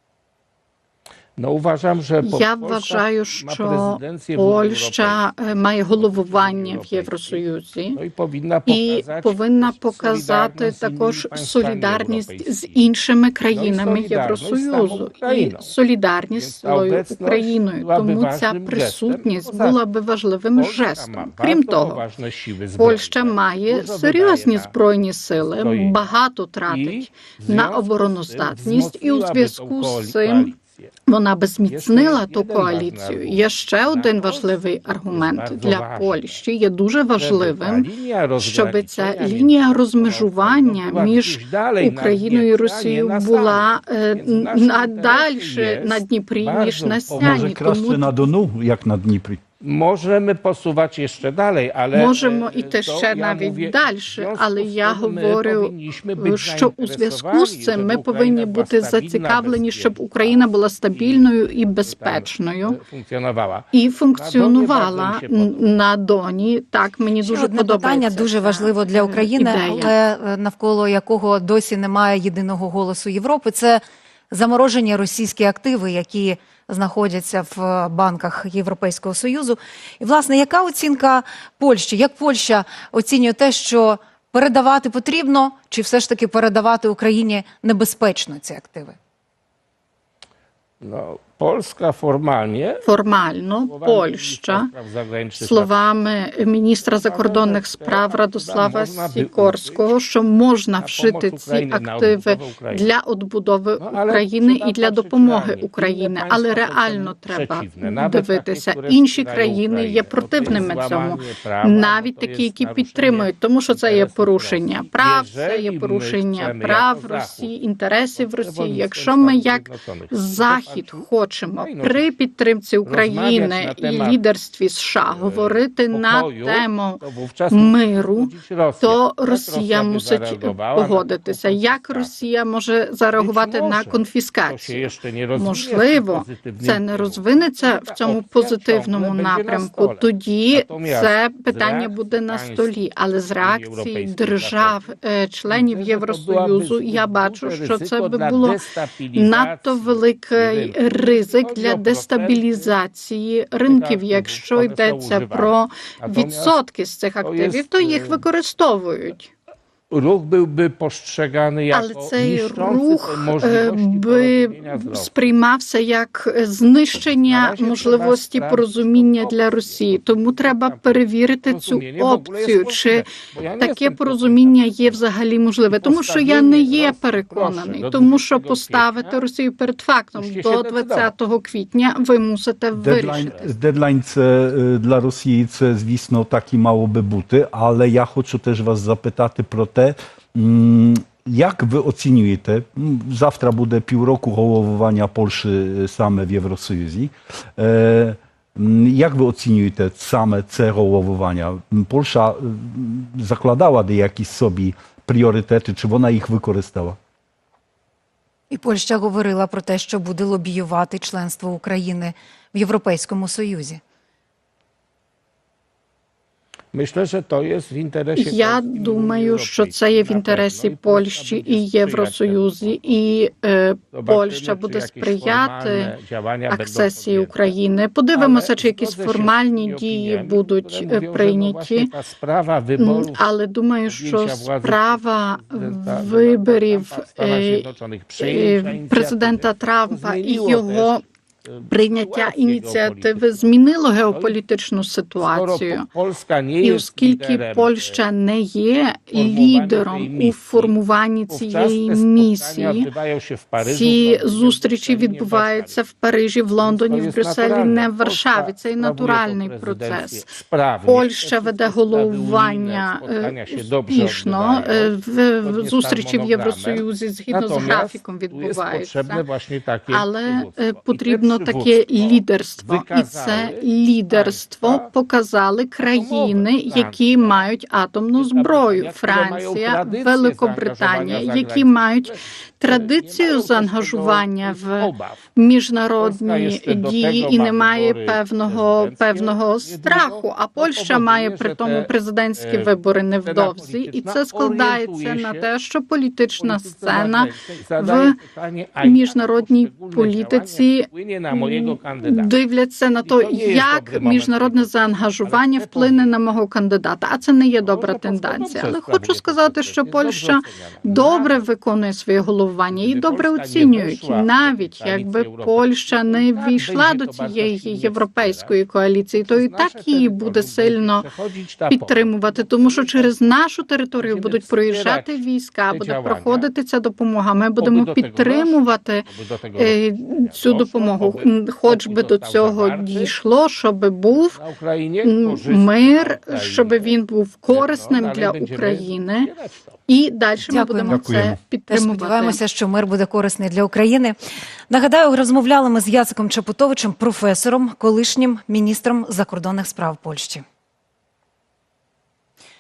że po- Я вважаю, що Польща має головування в Євросоюзі. No i powinna І повинна показати solidarność z innymi також солідарність з іншими країнами Євросоюзу і солідарність з obecność Україною. Тому ця присутність була би важливим жестом. Крім того. Польща має серйозні збройні сили, багато тратить на обороноздатність, і у зв'язку з цим. Вона би зміцнила ту коаліцію. Є ще один важливий аргумент для. Польщі. Є дуже важливим, щоб ця лінія розмежування між Україною і Росією була е, надальше на Дніпрі, ніж на Сяні. краще Тому на Дону, як на Дніпрі? Możemy posuwać jeszcze dalej, ale Можемо e, іти ще ja навіть mówię, далі, але я говорю, що у зв'язку з цим ми повинні бути зацікавлені, щоб Україна була стабільною і безпечною. e. І функціонувала на доні. Так мені дуже одне подобається. питання дуже важливо для України, але е, навколо якого досі немає єдиного голосу Європи. Це заморожені російські активи, які знаходяться в банках Європейського союзу. І власне, яка оцінка Польщі? Як Польща оцінює те, що передавати потрібно, чи все ж таки передавати Україні небезпечно ці активи? No, Polska formalnie? Формально Польща ministra словами міністра закордонних справ Радослава Сікорського, що можна вжити ці активи для відбудови України і для допомоги Україні, але реально треба дивитися. Інші країни є противними цьому, навіть такі, які підтримують, тому що це є порушення прав, це є порушення прав Росії, інтересів Росії. Якщо ми як Захід хочемо при підтримці України і лідерстві США говорити на тему миру, то Росія мусить погодитися. Як Росія може зареагувати на конфіскацію? Можливо, це не розвинеться в цьому позитивному напрямку. Тоді це питання буде на столі. Але з реакції держав, е, членів Євросоюзу, я бачу, що це би було надто великий ризик для дестабілізації ринків. Якщо йдеться про відсотки з цих активів, то їх використовують. Ruch byłby postrzegany jako Але цей рух би сприймався як знищення можливості порозуміння для Росії. Тому треба перевірити цю опцію, чи таке порозуміння є взагалі можливе, тому що я не є переконаний, тому що поставити Росію перед фактом до 20 квітня ви мусите вирішити. дедлайн це для Росії це, звісно, так і мало би бути, але я хочу теж вас запитати про те, ви оцінюєте, м, завтра буде півроку головування Польщі е, саме в Євросоюзі, Е, м, як ви оцінюєте саме це головування? М, Польща м, закладала якісь собі пріоритети, чи вона їх використала? І Польща говорила про те, що буде лобіювати членство України в Європейському Союзі. Myślę, że to jest w interesie Я думаю, що це є в інтересі Польщі і Євросоюзі, і е, Польща буде сприяти podjęte. України. Подивимося, чи якісь формальні дії будуть е, прийняті. Але думаю, що справа виборів е, е, президента Трампа і його e, прийняття ініціативи змінило геополітичну ситуацію. І оскільки Польща не є лідером у формуванні цієї місії, ці зустрічі відбуваються в Парижі, в Лондоні, в Брюсселі, не в Варшаві. Це і натуральний процес. Польща веде головування е, успішно. Е, В зустрічі в. Євросоюзі згідно з графіком відбуваються. takie Але е, te потрібно таке лідерство, і це лідерство показали країни, які мають атомну зброю. Франція, Великобританія, які мають традицію заангажування в міжнародні дії і ma не має певного певного страху. А Польща має при тому президентські е, вибори невдовзі, і це складається на те, що політична сцена jak міжнародній політиці дивляться на то, як міжнародне заангажування вплине на мого кандидата. А це не є добра тенденція. Але хочу сказати, що Польща добре виконує своє головування і добре оцінюють, навіть якби Польща не війшла до цієї європейської коаліції, то і так її буде сильно підтримувати, тому що через нашу територію будуть проїжджати війська, буде проходити ця допомога. Ми будемо підтримувати е, цю допомогу. Хоч би до цього дійшло, щоб був мир, щоб він був корисним для України, і далі ми будемо Дякуємо. це підтримувати. сподіваємося, що мир буде корисний для України. Нагадаю, розмовляли ми з Яциком Чапутовичем, професором, колишнім міністром закордонних справ Польщі.